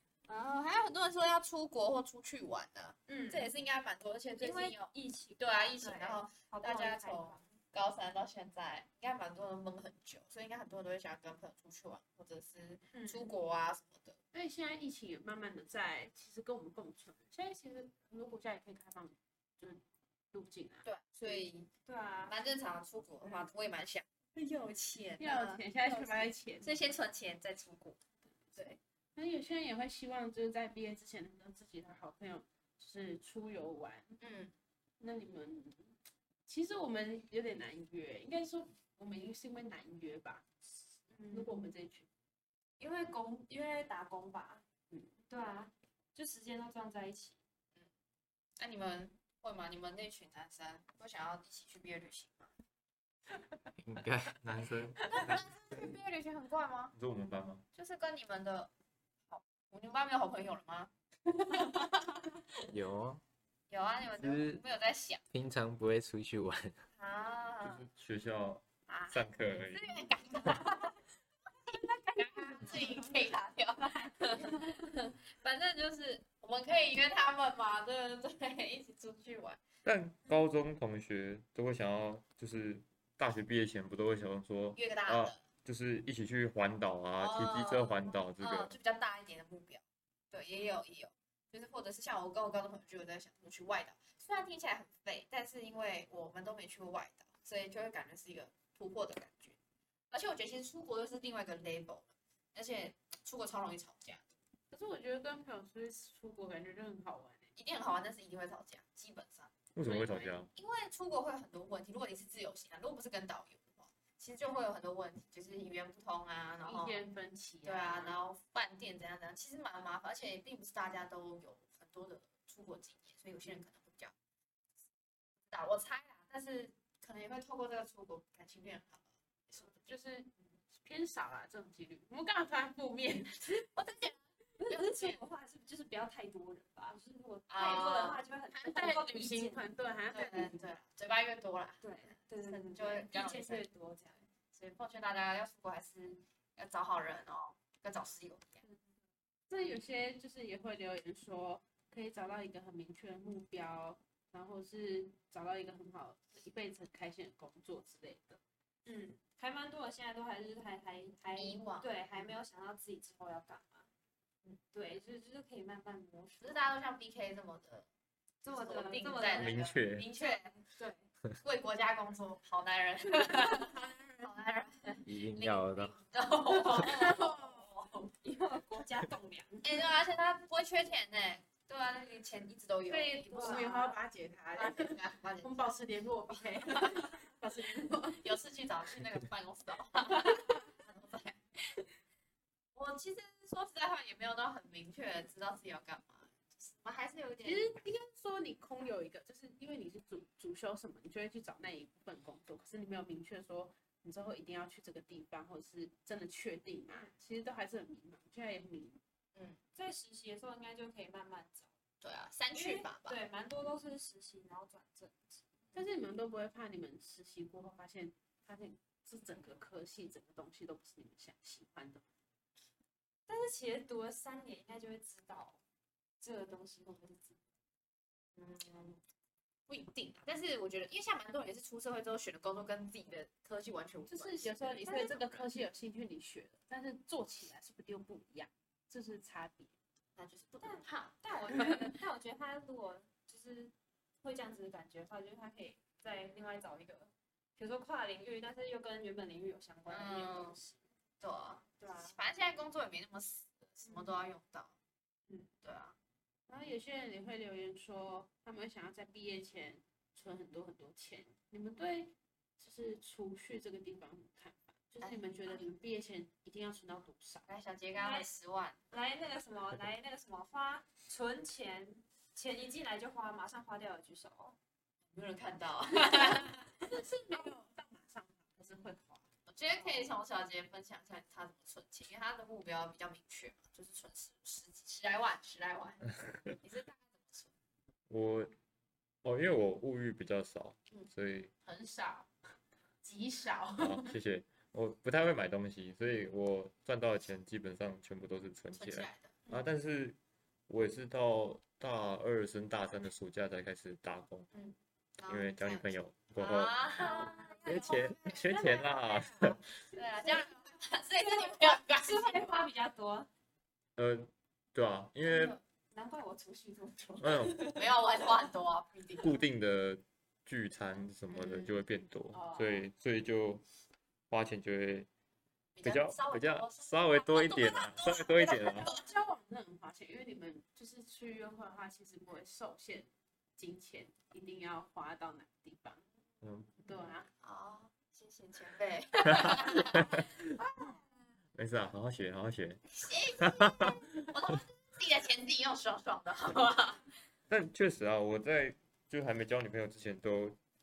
呃还有很多人说要出国或出去玩呢、嗯这也是应该蛮多，而且最因近为有疫情，对啊疫情，对然后好不大容易家开从放高三到现在，应该蛮多人闷很久，所以应该很多人都会想要跟朋友出去玩，或者是嗯出国啊什么的。所以现在疫情也慢慢的在，其实跟我们共存。现在其实很多国家也可以开放，就是入境啊。对，所以对啊，蛮正常。出国的话，我也蛮想有钱啊、要钱，现在缺乏钱。所以先存钱再出国。对，那有些人也会希望，就是在毕业之前能跟自己的好朋友就是出游玩。嗯，那你们其实我们有点难约，应该说我们是因为难约吧。嗯如果我们这一群。因为工，因为打工吧，嗯，对啊，就时间都撞在一起。那你们会吗？你们那群男生会想要一起去毕业旅行吗？ 应 该男生去毕业旅行很怪吗？你说我们班吗？就是跟你们的好，你们班没有好朋友了吗？ 有啊，有啊，你们就嗯没有在想平常不会出去玩。啊就是学校啊，上课而 已。自己可以卡掉。 反正就是我们可以约他们嘛，对不对？一起出去玩。但高中同学都会想要，就是大学毕业前不都会想要说，约个大啊的，，就是一起去环岛啊，骑机哦车环岛这嗯，个。嗯就比较大一点的目标。对，也有也有，就是或者是像我跟我高中同学就有在想说去外岛，虽然听起来很废，但是因为我们都没去过外岛，所以就会感觉是一个突破的感觉。而且我觉得其实出国又是另外一个 level，了而且出国超容易吵架，可是我觉得跟朋友出去出国感觉就很好玩欸、一定很好玩，但是一定会吵架，基本上。为什么会吵架？因为出国会有很多问题，如果你是自由行啊，如果不是跟导游的话，其实就会有很多问题，就是语言不通啊，然后意见分歧、对啊，然后饭店怎样怎样，其实蛮麻烦，而且并不是大家都有很多的出国经验，所以有些人可能会比较，不知道我猜啦，但是可能也会透过这个出国感情变好。就是偏少啦这种几率。我们干嘛突然负 面？我在讲，不是，了不是解出国的话，是不是就是不要太多人吧？啊就是如果太多人的话，就会很还很带多旅行团队，还要带啊对旅对对，嘴巴越多啦，对对对对，就会比较意容易见越多这样。所以奉劝大家要出国还是要找好人哦，跟找室友一样。这有些就是也会留言说，可以找到一个很明确的目标，然后是找到一个很好一辈子很开心的工作之类的。嗯，还蛮多人现在都还是还还还迷惘对，还没有想到自己之后要干嘛。嗯，对，就是就是可以慢慢摸不索是，大家都像 B K 这么的这么的锁定这么在的那个明确明确对，为国家工作，好男 人，好男人。一定要啊的。以后国家栋梁。哎、对啊，而且他不会缺钱呢、啊对啊，那个钱一直都有。所以我们以后要巴结 他，八点啊八我点们保持联 络，OK？保持联络。有事去找去那个办公室哦找。 我其实说实在话，也没有到很明确地知道自己要干嘛，就是我还是有一其点。实应该说你空有一个，就是因为你是主主修什么，你就会去找那一部分工作，可是你没有明确说你之后一定要去这个地方，或者是真的确定嘛，其实都还是很迷茫，现在也很迷茫。在实习的时候应该就可以慢慢找，对啊，三 去法吧。对，蛮多都是实习然后转正职。但是你们都不会怕你们实习过后发现，发现这整个科系、整个东西都不是你们想喜欢的。但是其实读了三年，应该就会知道这个东西会不会是自己嗯，不一定啊。但是我觉得，因为现在蛮多人也是出社会之后选的工作跟自己的科技完全无就关。是有时候你对这个科系有兴趣，你学了，但是做起来是不是又不一样？这是差别。那就是不能怕。但我觉得，但我觉得他如果就是会这样子的感觉的话，就是他可以再另外找一个，比如说跨领域，但是又跟原本领域有相关的一些东西，对啊，对啊，反正现在工作也没那么死，什么都要用到。嗯，对啊，然后有些人也会留言说，他们想要在毕业前存很多很多钱。你们对就是储蓄这个地方有什么看法？就是你们觉得你们毕业前一定要存到多少？来小杰刚刚十万，来那个什么，来那个什么花存钱，钱一进来就花，马上花掉了，举手。有没有人看到？这是没有到马上花，可是会花。我觉得可以从小杰分享一下他怎么存钱，因为他的目标比较明确嘛，就是存十十几十来万，十来 万。你是大概怎么存？我哦，因为我物欲比较少嗯，所以很少，极少。好，谢谢。我不太会买东西，所以我赚到的钱基本上全部都是存存起起来来嗯的，啊。但是我也是到大二升大三的暑假才开始打工，然后因为交女再啊朋友过后啊，缺钱，缺钱啦。对啊，这样，所以是你不要管。是会花比较多，呃，对啊，因为难怪我储蓄这么 多。那种没有，我还是花很多啊，不一定。固定的聚餐什么的嗯就会变多，哦所以所以就花钱就会比较稍微比较多稍微多一点 啦，稍微多一点啦。交往真的很花钱，因为你们就是去约会的话，其实不会受限金钱，一定要花到哪个地方。嗯，对啊，好，哦谢谢前 辈。没事啊，好好学，好好学。我都自己的钱自己用，爽爽的，好不好？但确实啊，我在就还没交女朋友之前都